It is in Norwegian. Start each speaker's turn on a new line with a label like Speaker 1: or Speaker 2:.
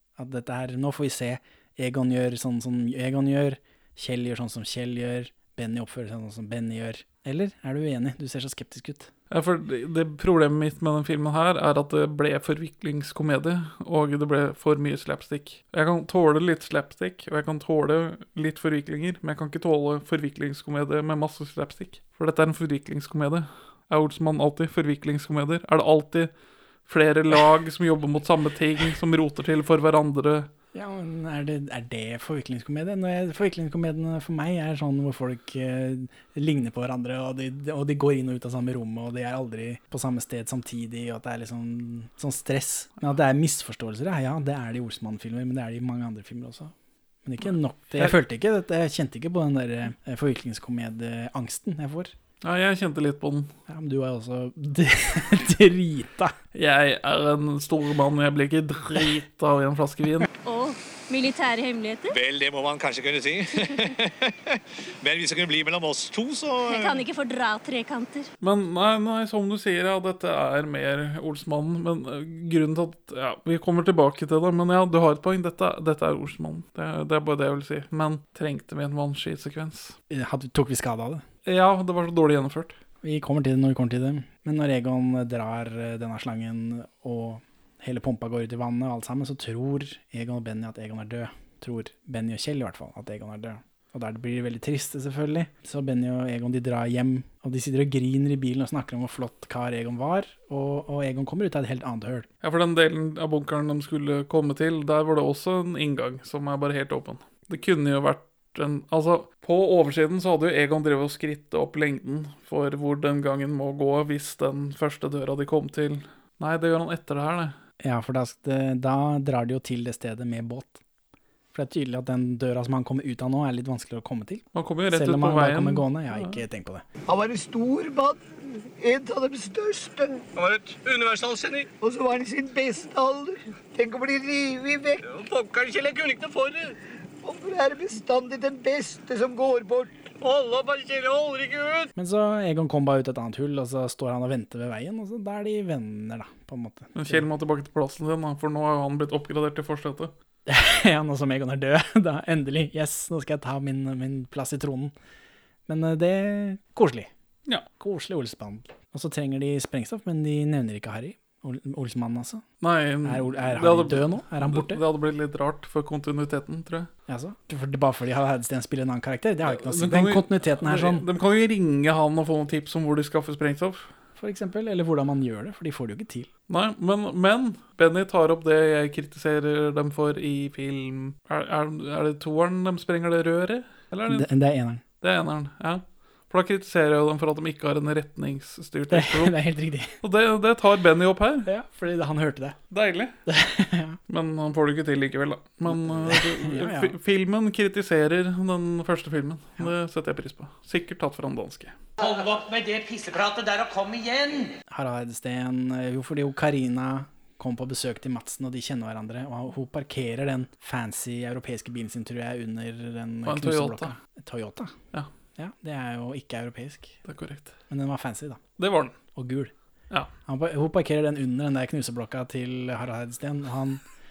Speaker 1: At dette er Nå får vi se. Egon gjør sånn som Egon gjør. Kjell gjør sånn som Kjell gjør. Benny oppfører seg sånn som Benny gjør. Eller er du uenig? Du ser så skeptisk ut.
Speaker 2: Ja, for det det Problemet mitt med den filmen her er at det ble forviklingskomedie, og det ble for mye slapstick. Jeg kan tåle litt slapstick, og jeg kan tåle litt forviklinger, men jeg kan ikke tåle forviklingskomedie med masse slapstick. For dette er en forviklingskomedie. Er Olsmann alltid forviklingskomedier? Er det alltid flere lag som jobber mot samme ting, som roter til for hverandre?
Speaker 1: Ja, men er det, er det forviklingskomedie? Når jeg- Forviklingskomediene for meg er sånn hvor folk eh, ligner på hverandre, og de, og de går inn og ut av samme rommet, og de er aldri på samme sted samtidig, og at det er liksom sånn stress. Men at det er misforståelser, ja, ja det er det i Olsmann-filmer, men det er det i mange andre filmer også. Men ikke nok. til- Jeg følte ikke dette, jeg kjente ikke på den der eh, forviklingskomedieangsten jeg får.
Speaker 2: Ja, jeg kjente litt på den.
Speaker 1: Ja, men du er jo også drita.
Speaker 2: Jeg er en stor mann, jeg blir ikke drita av en flaske vin.
Speaker 3: Og militære hemmeligheter?
Speaker 4: Vel, det må man kanskje kunne si. Men hvis det kunne bli mellom oss to, så
Speaker 3: Jeg kan ikke fordra trekanter.
Speaker 2: Men nei, nei, som du sier, ja, dette er mer Olsmannen. Men eh, grunnen til at Ja, vi kommer tilbake til det, men ja, du har et poeng. Dette, dette er Olsmannen. Det, er- det er bare det jeg vil si. Men trengte vi en vannskisekvens?
Speaker 1: Eh, Hadde- Tok vi skade av det?
Speaker 2: Ja, det var så dårlig gjennomført.
Speaker 1: Vi kommer til det når vi kommer til det. Men når Egon drar eh, denne slangen og hele pumpa går ut i vannet og alt sammen, så tror Egon og Benny at Egon er død. Tror Benny og Kjell i hvert fall at Egon er død. Og der blir de veldig triste, selvfølgelig. Så Benny og Egon de drar hjem, og de sitter og griner i bilen og snakker om hvor flott kar Egon var, og, og Egon kommer ut av et helt annet høl.
Speaker 2: Ja, for den delen av bunkeren de skulle komme til, der var det også en inngang som er bare helt åpen. Det kunne jo vært en Altså, på oversiden så hadde jo Egon drevet og skrittet opp lengden for hvor den gangen må gå hvis den første døra de kom til Nei, det gjør han etter det her, det.
Speaker 1: Ja, for da, eh, da drar de jo til det stedet med båt. For det er tydelig at den døra som han kommer ut av nå, er litt vanskeligere å komme til.
Speaker 2: Han kommer jo rett
Speaker 1: Selv
Speaker 2: ut
Speaker 1: om
Speaker 2: på
Speaker 1: han bare
Speaker 2: veien.
Speaker 1: kommer gående. Ja, ikke tenk på det.
Speaker 5: Han var en stor mann. En av de største. Han var et universalgeni. Og så var han i sin beste alder. Tenk å bli revet vekk. Pokkeren, Kjell, jeg kunne ikke noe for det. Hvorfor er det bestandig den beste som går bort? Hold opp, Kjell, jeg holder ikke ut.
Speaker 1: Men så Egon kom bare ut et annet hull, og så står han og venter ved veien, og så da er de venner, da, på en måte.
Speaker 2: Men Kjell må tilbake til plassen sin, da, for nå har jo han blitt oppgradert til forsetet.
Speaker 1: ja, nå som Egon er død, da endelig, yes, nå skal jeg ta min, min plass i tronen. Men eh, det er koselig.
Speaker 2: Ja.
Speaker 1: Koselig Olsmann. Og så trenger de sprengstoff, men de nevner ikke Harry. Ol Olsmannen, altså.
Speaker 2: Nei,
Speaker 1: Er, Ol- er Harry
Speaker 2: det hadde-
Speaker 1: død nå? Er han borte?
Speaker 2: Det, det hadde blitt litt rart for kontinuiteten, tror jeg.
Speaker 1: Altså, for, bare fordi Harald Heidesteen spiller en annen karakter? Det har jo ikke noe å si.
Speaker 2: Men kan
Speaker 1: Den
Speaker 2: vi-
Speaker 1: kontinuiteten her, sånn,
Speaker 2: De kan jo ringe han og få noen tips om hvor de skaffer sprengstoff.
Speaker 1: for eksempel. Eller hvordan man gjør det, for de får det jo ikke til.
Speaker 2: Nei, men, men Benny tar opp det jeg kritiserer dem for i film Er, er, er det toeren de sprenger det røret? Eller
Speaker 1: Det, det er eneren.
Speaker 2: Det er eneren, ja. For da kritiserer jeg dem for at de ikke har en retningsstyrt eksplosjon.
Speaker 1: Det er helt riktig.
Speaker 2: Og det, det tar Benny opp her.
Speaker 1: Ja, fordi han hørte det.
Speaker 2: Deilig. Men han får det ikke til likevel, da. Men eh, det-
Speaker 1: Ja, ja.
Speaker 2: fi- filmen kritiserer den første filmen. Det setter jeg pris på. Sikkert tatt fra den danske.
Speaker 4: Hold opp med det pissepratet der og kom igjen!
Speaker 1: Harald Heidesteen eh, Jo, fordi jo Karina kom på besøk til Madsen, og de kjenner hverandre. Og hun parkerer den fancy europeiske bilen sin, tror jeg, under den
Speaker 2: Og en
Speaker 1: knuseblokka.
Speaker 2: Toyota.
Speaker 1: Toyota?
Speaker 2: Ja.
Speaker 1: Det er jo ikke europeisk.
Speaker 2: Det er korrekt.
Speaker 1: Men den var fancy, da.
Speaker 2: Det var den.
Speaker 1: Og gul.
Speaker 2: Ja.
Speaker 1: Han, par- hun parkerer den under den der knuseblokka til Harald Heidesteen. og Han,